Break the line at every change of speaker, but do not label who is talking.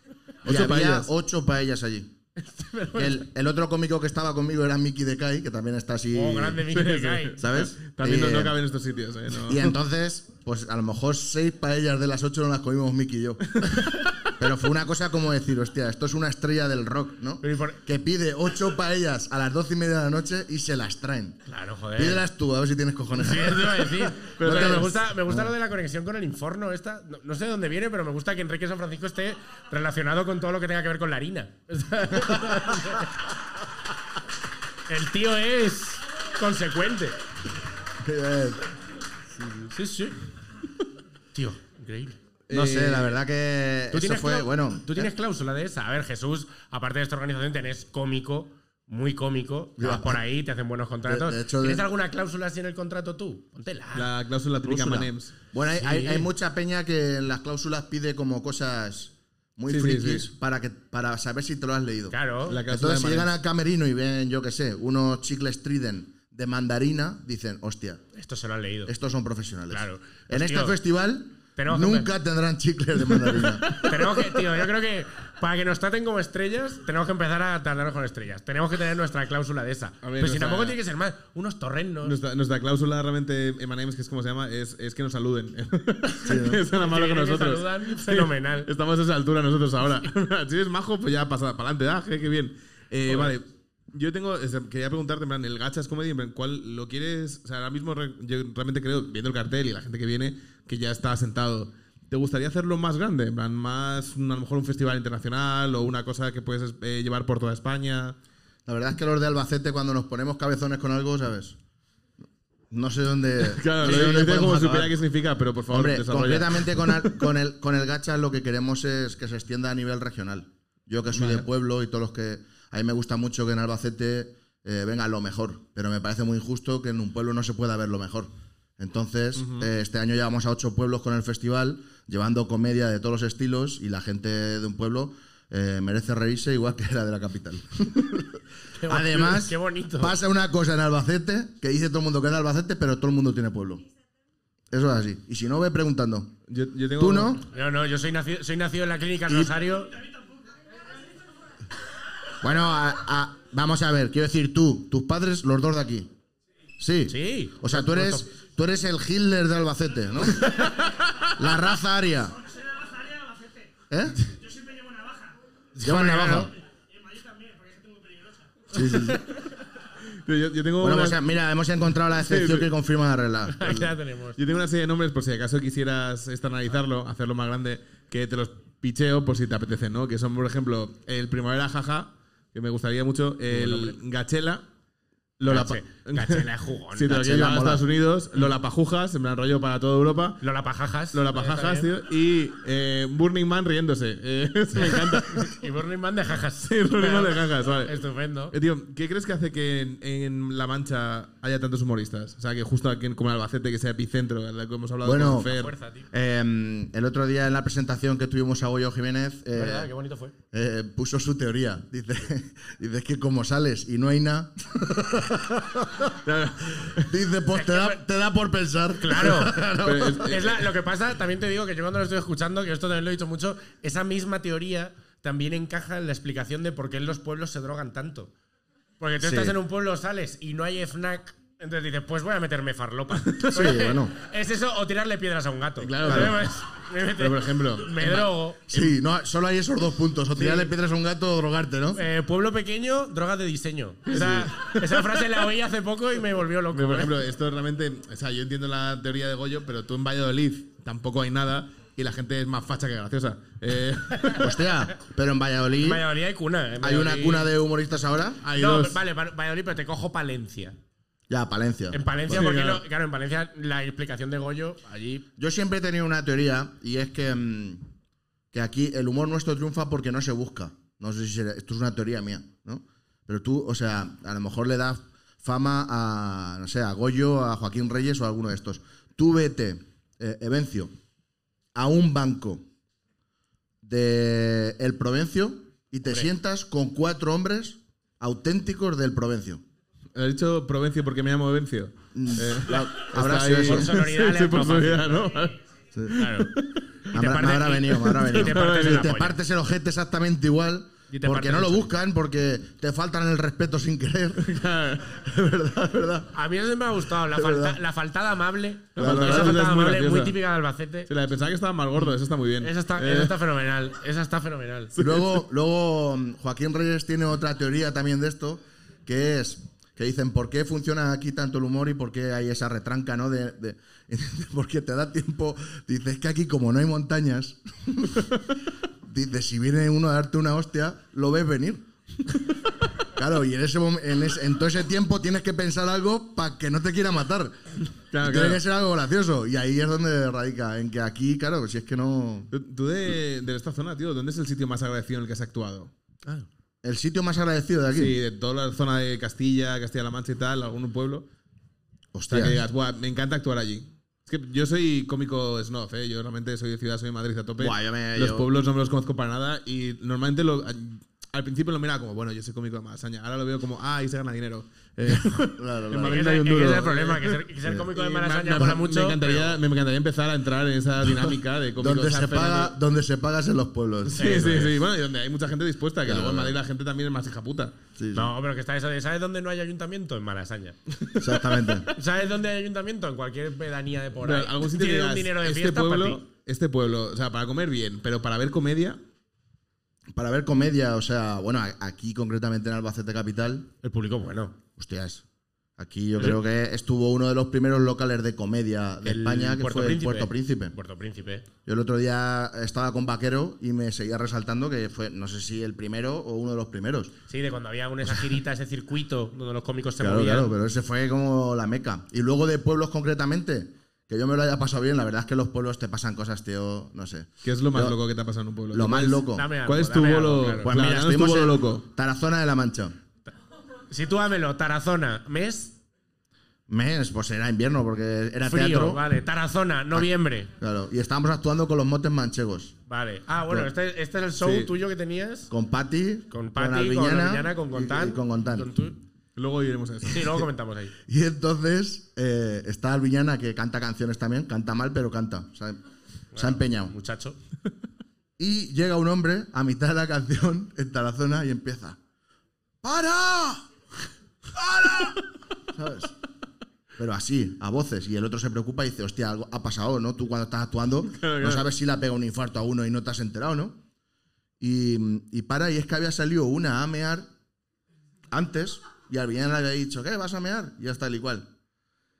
Y
Ocho
había
paellas.
ocho paellas allí. El, el otro cómico que estaba conmigo era Mickey de Kai, que también está así.
Oh, grande Mickey de Kai.
¿Sabes?
También no-
Eh,
no cabe en estos sitios, ¿eh? No.
Y entonces, pues a lo mejor seis paellas de las ocho no las comimos Mickey y yo. Pero fue una cosa como decir, hostia, esto es una estrella del rock, ¿no?
Pero ¿y por-
Que pide ocho paellas a las doce y media de la noche y se las traen.
Claro, joder.
Pídelas tú, a ver si tienes cojones.
Sí, eso iba a decir.
Pero
Pero
te-
me gusta, me gusta lo de la conexión con el inforno esta. No, no sé de dónde viene, pero me gusta que Enrique San Francisco esté relacionado con todo lo que tenga que ver con la harina. el tío es consecuente.
Eh,
Sí, sí. Tío, increíble.
No sé,
Eh,
la verdad que
¿Tú
eso
tienes,
fue,
clau-
bueno. eh.
¿Tú tienes cláusula de esa? A ver, Jesús, aparte de esta organización, tenés cómico, muy cómico.
Ya.
Vas por ahí, te hacen buenos contratos.
De- de hecho,
¿Tienes
de-
alguna cláusula así en el contrato tú? Póntela.
La cláusula típica
Úrsula.
Manems.
Bueno, hay, hay-
Sí.
hay mucha peña que en las cláusulas pide como cosas muy
Sí, sí,
frikis
sí.
Para, que, para saber si te lo has leído.
Claro.
La cláusula
Entonces, si
de
llegan
Manems.
al camerino y ven, yo qué sé, unos chicles Trident de mandarina, dicen, hostia,
Esto se lo han leído.
estos son profesionales.
Claro.
En
Pues,
este
tío,
festival
tenemos que
nunca tendrán chicles de mandarina.
Tenemos que, tío, yo creo que para que nos traten como estrellas, tenemos que empezar a tratarnos con estrellas. Tenemos que tener nuestra cláusula de esa.
A ver,
Pero si
nuestra-
tampoco tiene que ser más, unos torrenos.
Nuestra, nuestra cláusula realmente Emanems, que es como se llama, es, es que nos saluden. es tan amable
Sí,
con
que
nosotros.
saludan, fenomenal.
Estamos a esa altura nosotros ahora. si eres majo, pues ya pasa para adelante, ah, je, qué bien. Eh, vale, yo tengo, es- quería preguntarte, en plan, el Gachas Comedy, en plan, ¿cuál lo quieres? O sea, ahora mismo re- yo realmente creo, viendo el cartel y la gente que viene, que ya está sentado. ¿Te gustaría hacerlo más grande? En plan, más, un- a lo mejor un festival internacional o una cosa que puedes eh, llevar por toda España.
La verdad es que los de Albacete, cuando nos ponemos cabezones con algo, ¿sabes? No sé dónde.
Claro,
no sé
lo
dónde
digo
podemos
como
acabar.
supiera qué significa, pero por favor,
Hombre,
desarrolla.
concretamente con, al- con el, con el gacha lo que queremos es que se extienda a nivel regional. Yo que soy de pueblo y todos los que... A mí me gusta mucho que en Albacete eh, venga lo mejor, pero me parece muy injusto que en un pueblo no se pueda ver lo mejor. Entonces, eh, este año llevamos a ocho pueblos con el festival, llevando comedia de todos los estilos y la gente de un pueblo eh, merece reírse igual que la de la capital.
Qué bonito,
Además,
qué bonito.
pasa una cosa en Albacete que dice todo el mundo que es de Albacete, pero todo el mundo tiene pueblo. Eso es así. Y si no, ve preguntando.
Yo, yo tengo
¿Tú no?
No, no, yo soy nacido, soy nacido en la clínica en Rosario.
Bueno, a- a- vamos a ver, quiero decir tú, tus padres, los dos de aquí. Sí.
Sí.
O sea, tú eres, tú eres el Hitler de Albacete, ¿no? La raza aria. ¿Eh? Yo siempre llevo navaja. Llevas navaja. Sí, sí, sí.
Yo, yo tengo
Bueno,
una,
pues mira, hemos encontrado la excepción
sí.
que confirma la regla.
Aquí la tenemos.
yo tengo una serie de nombres por si acaso quisieras externalizarlo, hacerlo más grande, que te los picheo por si te apetece, ¿no? Que son, por ejemplo, el Primavera Jaja, que me gustaría mucho, el Gachela, Lola
Gache-
Pa-
Gachela es jugón.
Si te lo
Gachela
quieres llevar a
mola.
Estados Unidos, Lola Pajujas, en plan rollo para toda Europa.
Lola Pajajas.
Lola Pajajas, tío. Y eh, Burning Man riéndose. Eh, eso me encanta.
Y Burning Man de jajas.
Sí, Burning Man de jajas, vale.
Estupendo.
Eh, tío, ¿qué crees que hace que en, en La Mancha haya tantos humoristas? O sea, que justo aquí en- como en Albacete, que sea epicentro, de lo que hemos hablado
Bueno,
con Fer.
Fuerza, tío.
Eh, el otro día en la presentación que tuvimos a Goyo Jiménez, eh,
¿Verdad? Qué bonito fue.
eh, puso su teoría. Dice, dice que como sales y no hay nada, dice, pues te da, te da por pensar.
Claro.
Pero es-
Es la- lo que pasa, también te digo que yo cuando lo estoy escuchando, que esto también lo he dicho mucho, esa misma teoría también encaja en la explicación de por qué en los pueblos se drogan tanto. Porque tú
Sí.
estás en un pueblo, sales y no hay FNAC, entonces dices, pues voy a meterme farlopa.
Sí, bueno.
Es eso, o tirarle piedras a un gato.
Claro,
Entonces,
claro.
pues, me meto-
Pero, por ejemplo,
me drogo.
Sí, no, solo hay esos dos puntos. O tirarle piedras a un gato o drogarte, ¿no?
Eh, pueblo pequeño, drogas de diseño. Esa, esa frase la oí hace poco y me volvió loco.
Pero, por
¿eh?
ejemplo, esto realmente, o sea, yo entiendo la teoría de Goyo, pero tú en Valladolid tampoco hay nada y la gente es más facha que graciosa. Eh,
Hostia, pero en Valladolid
En Valladolid hay cuna. en
hay una
Valladolid-
cuna de humoristas ahora.
hay
No,
dos.
vale, Va- Valladolid, pero te cojo Palencia.
Ya, Palencia.
En Palencia,
Sí,
porque
claro.
lo- claro, en Palencia la explicación de Goyo allí.
Yo siempre he tenido una teoría y es que, mm, que aquí el humor nuestro triunfa porque no se busca. No sé si será- esto es una teoría mía, ¿no? Pero tú, o sea, a lo mejor le das fama a, no sé, a Goyo, a Joaquín Reyes o a alguno de estos. Tú vete, eh, Evencio, a un banco de El Provencio y te sientas con cuatro hombres auténticos del Provencio.
Lo he dicho Provencio porque me llamo Vencio.
Mm, la-
Eh, Está
habrá sido
ahí-
Por
eso.
sonoridad le
Sí,
han
por
tocado.
sonoridad, ¿no?
Claro.
Habrá- me
partes-
habrá
y-
venido, me habrá
y
venido.
te partes
Y
en la
te
polla.
partes el ojete exactamente igual.
Y te
Porque
partes
no lo
el
buscan, porque te faltan el respeto sin querer.
A mí eso siempre me ha gustado. La, falta, la faltada amable.
La faltada
esa
amable es
faltada
muy
amable, muy
graciosa.
típica de Albacete.
Sí, la de pensar que estaba más gordo, eso está muy bien.
Esa está,
Eh,
esa está fenomenal. Esa está fenomenal.
Luego, luego mm, Joaquín Reyes tiene otra teoría también de esto, que es que dicen por qué funciona aquí tanto el humor y por qué hay esa retranca, ¿no? De, de- porque te da tiempo. Dices que aquí como no hay montañas, dices si viene uno a darte una hostia, lo ves venir. Claro, y en ese mom- en, ese- en todo ese tiempo tienes que pensar algo para que no te quiera matar.
Claro,
Tiene
claro.
que ser algo gracioso. Y ahí es donde radica, en que aquí, claro, si es que no.
Tú tú de, de esta zona, tío, ¿dónde es el sitio más agradecido en el que has actuado?
El sitio más agradecido de aquí.
Sí, de toda la zona de Castilla, Castilla-La Mancha y tal, algún pueblo. O sea,
Hostia.
que digas, "Buah, me encanta actuar allí. Es que yo soy cómico snob, ¿eh? Yo realmente soy de ciudad, soy de Madrid a tope.
Buah, yo me-
los
yo-
pueblos no me los conozco para nada y normalmente lo- al principio lo miraba como, bueno, yo soy cómico de Malasaña. Ahora lo veo como, ah, ahí se gana dinero. Eh,
Claro,
en
claro.
Madrid
Ese-
hay un
ese
duro.
es el problema, que ser, que ser cómico de
Y
Malasaña
Eh, me-
mola
me-
mucho.
Me encantaría, me encantaría empezar a entrar en esa dinámica de cómico
Donde se,
surfer,
paga,
¿no?
donde se pagas en los pueblos.
Sí, sí, sí. Bueno, y donde hay mucha gente dispuesta, que
Claro,
luego en
claro.
Madrid la gente también es más hija puta.
Sí, sí,
No, pero que está eso de, ¿sabes dónde no hay ayuntamiento? En Malasaña.
Exactamente.
¿Sabes dónde hay ayuntamiento? En cualquier pedanía de por
Pero
ahí.
algún sitio que
Tienen un
digas,
dinero de
este
fiesta para
pueblo,
ti.
este pueblo, o sea, para comer bien, pero para ver comedia,
Para ver comedia, o sea, bueno, a- aquí concretamente en Albacete Capital,
El público bueno.
hostias. Aquí yo creo que estuvo uno de los primeros locales de comedia de
El
España, que
Puerto
fue el
Príncipe.
Puerto Príncipe.
Puerto Príncipe.
Yo el otro día estaba con Vaquero y me seguía resaltando que fue, no sé si el primero o uno de los primeros.
Sí, de cuando había una esa girita, ese circuito donde los cómicos se
Claro,
movían.
claro, pero ese fue como la meca. Y luego de pueblos concretamente, que yo me lo haya pasado bien, la verdad es que en los pueblos te pasan cosas, tío, no sé.
que es lo más
Lo-
loco que te ha pasado en un pueblo.
Lo más
¿Cuál es-
loco.
Dame algo,
¿Cuál es tu
dame
bolo?
algo, claro.
Pues
Claro,
mira,
danos tu
estuvimos
bolo
en
loco.
Tarazona de la Mancha.
Sitúamelo, Tarazona, mes
Mes, pues era invierno porque era
frío,
teatro. Ah.
vale. Tarazona, noviembre.
Claro, y estábamos actuando con los motes manchegos.
Vale. Ah, bueno, este, este es el show
Sí.
tuyo que tenías
Con Patti,
con Pati, con Alviñana, con Gontán.
y, y con Gontán.
tu-
Luego iremos a eso.
Sí, luego comentamos ahí.
Y entonces eh, está Alviñana que canta canciones también, canta mal, pero canta. O sea, se ha empeñado.
Muchacho.
Y llega un hombre a mitad de la canción en Tarazona y empieza. ¡Para! ¡Para! ¿Sabes? Pero así, a voces. Y el otro se preocupa y dice, hostia, algo ha pasado, ¿no? Tú cuando estás actuando no sabes si le ha pegado un infarto a uno y no te has enterado, ¿no? Y, y para, y es que había salido una a mear antes y al villano le había dicho, ¿qué? ¿Vas a mear? Y ya está, el igual.